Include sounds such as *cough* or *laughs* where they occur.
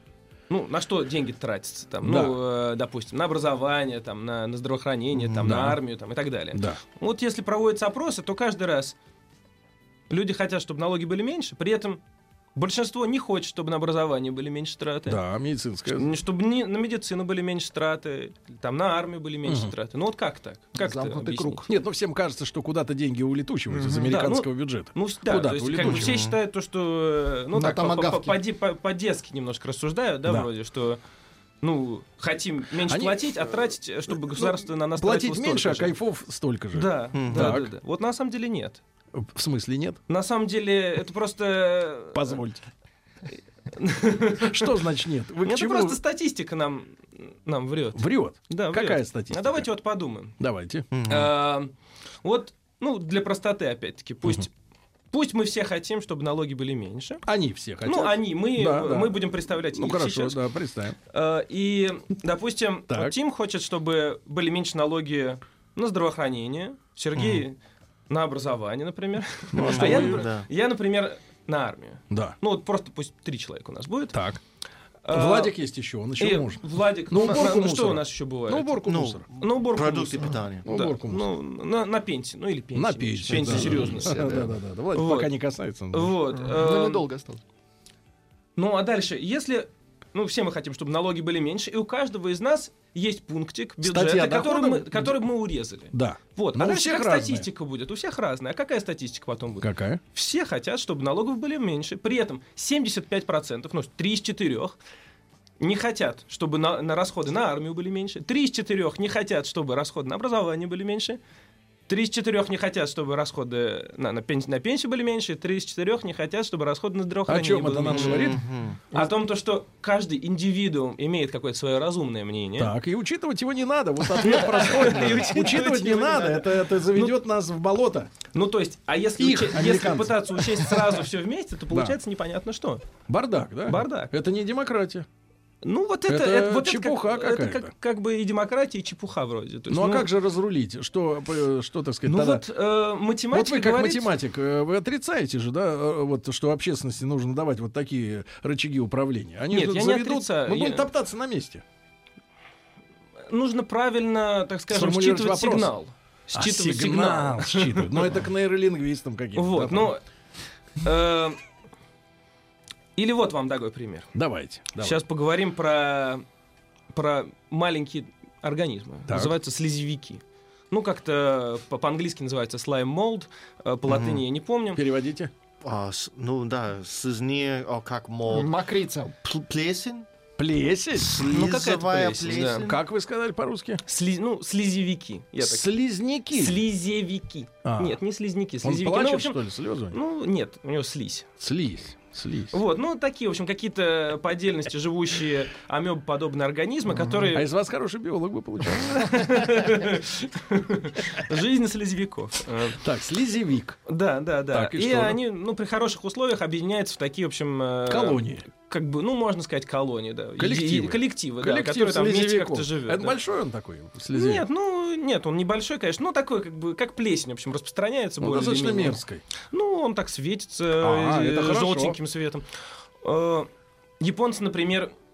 ну, на что деньги тратятся там? Да. Ну, э, допустим, на образование, там, на, на здравоохранение, там, Да. на армию там, и так далее. Да. Вот если проводятся опросы, то каждый раз люди хотят, чтобы налоги были меньше, при этом большинство не хочет, чтобы на образование были меньше траты. Да, медицинская. Н- Чтобы не- на медицину были меньше траты, там на армию были меньше Мгм. траты. Ну вот как так? Как это Замкнутый объяснить? круг. Нет, ну всем кажется, что куда-то деньги улетучиваются из Мгм. американского Да, бюджета. Ну с- да, Куда то ты есть как бы улетучил? все считают то, что э, ну На так по- по- томагавке. по-ди- по- по-детски немножко рассуждают, да, Да. вроде, что ну хотим меньше Они, ну, платить, а тратить, э, чтобы государство на нас Платить тратило меньше, а столько же. кайфов столько же. Да, Мгм. да, Так. да, да. Вот на самом деле нет. В смысле нет? На самом деле это просто э, Ну, Позвольте. Что значит нет? Вы к Это чему? просто статистика нам нам врет. Врет. Да, врет. Какая статистика? А давайте вот подумаем. Давайте. А, Вот, ну, для простоты, опять-таки, пусть. Пусть мы все хотим, чтобы налоги были меньше. Они все хотят. Ну, они, мы, Да, да. мы будем представлять Ну их хорошо, сейчас. да, представим. А, И, допустим, Так. вот Тим хочет, чтобы были меньше налоги на здравоохранение, Сергей на образование, например. Ну, а что а я, вы- например, да. я, например, на армию. Да. Ну, вот просто пусть три человека у нас будет. Так. А, Владик есть еще, он еще и может. Владик, Ну, ну, уборку на- ну, мусора. что у нас еще бывает? Ну, уборку Ну, мусора. Ну, уборку Продукты мусора. питания. Ну, Да. уборку мусора. Ну, на, на пенсии, ну или пенсии. На пенсию. пенсию. да. *laughs* серьезно. Да, да, да. да. Владик Вот. пока не касается. но- Вот. Ну, эм, недолго осталось. Ну, а дальше, если... Ну, все мы хотим, чтобы налоги были меньше, и у каждого из нас есть пунктик Статья бюджета, который мы, доходов? который мы урезали. Да. Вот. Ну, у а дальше всех как разная. статистика будет? У всех разная. А какая статистика потом будет? Какая? Все хотят, чтобы налогов были меньше. При этом 75%, ну, 3 из 4 не хотят, чтобы на, на расходы на армию были меньше. 3 из 4 не хотят, чтобы расходы на образование были меньше. 3 из 4 не хотят, чтобы расходы на, на, пенс- на пенсию были меньше. 3 из 4 не хотят, чтобы расходы на О здравоохранение чем были это нам меньше. говорит? Мгм. О том, то, что каждый индивидуум имеет какое-то свое разумное мнение. Так, и учитывать его не надо. Вот ответ *laughs* простой. И учитывать Учитывать не его не надо. надо. Это это заведет нас в болото. Ну, то есть, а если, Их, уче- если американцев. пытаться учесть сразу все вместе, то получается непонятно что. Бардак, да? Бардак. Это не демократия. Ну, вот это, Это это- вот чепуха это как, это какая-то. как, как бы и демократия, и чепуха вроде. То есть, Ну а как же разрулить? Что, э, что так сказать, Ну тогда? вот э, математика Вот вы как говорит- математик, э, вы отрицаете же, да, э, вот что общественности нужно давать вот такие рычаги управления. Они Нет, же я не заведут, отрицаю. мы будем Я- топтаться на месте. Нужно правильно, так скажем, Сформулировать считывать вопрос. А сигнал. Считывать сигнал. считывать. Но это к нейролингвистам каким-то. Вот, да, ну... э, Или вот вам такой пример. Давайте. давайте. Сейчас поговорим про, про маленькие организмы. Так. Называются слизевики. Ну, как-то по- по-английски называется слайм молд, по латыни я не помню. Переводите. А, с- ну да, сызни, о, как мол, Макрица. пл- плесень? Плесень? Ну, какая-то Слизовая плесень, плесень. да. Как вы сказали по-русски? Сли- ну, слизевики. Я так... Слизняки. Слизевики. А. Нет, не слизняки, Он слизевики. плачет, ну, в общем, что ли, слезы? ну, нет, у него слизь. Слизь. Слизь. Вот, ну, такие, в общем, какие-то по отдельности живущие амебоподобные организмы, которые... А из вас хороший биолог бы получился. *laughs* Жизнь слизевиков. Э, Так, слизевик. Да, да, да. Так, и и что же? они, ну, при хороших условиях объединяются в такие, в общем... э, Колонии. Как бы, ну, можно сказать, колонии, да. Иди- Коллективы. коллективы, да, Коллектив которые там вместе слизевиков. как-то живет. Это большой он такой, слизевик? Нет, ну, нет, он небольшой, конечно, но такой, как бы, как плесень, в общем, распространяется Ну, более или достаточно менее. мерзкой. Ну, он так светится А, э, это хорошо. желтеньким светом. Э, Японцы, например,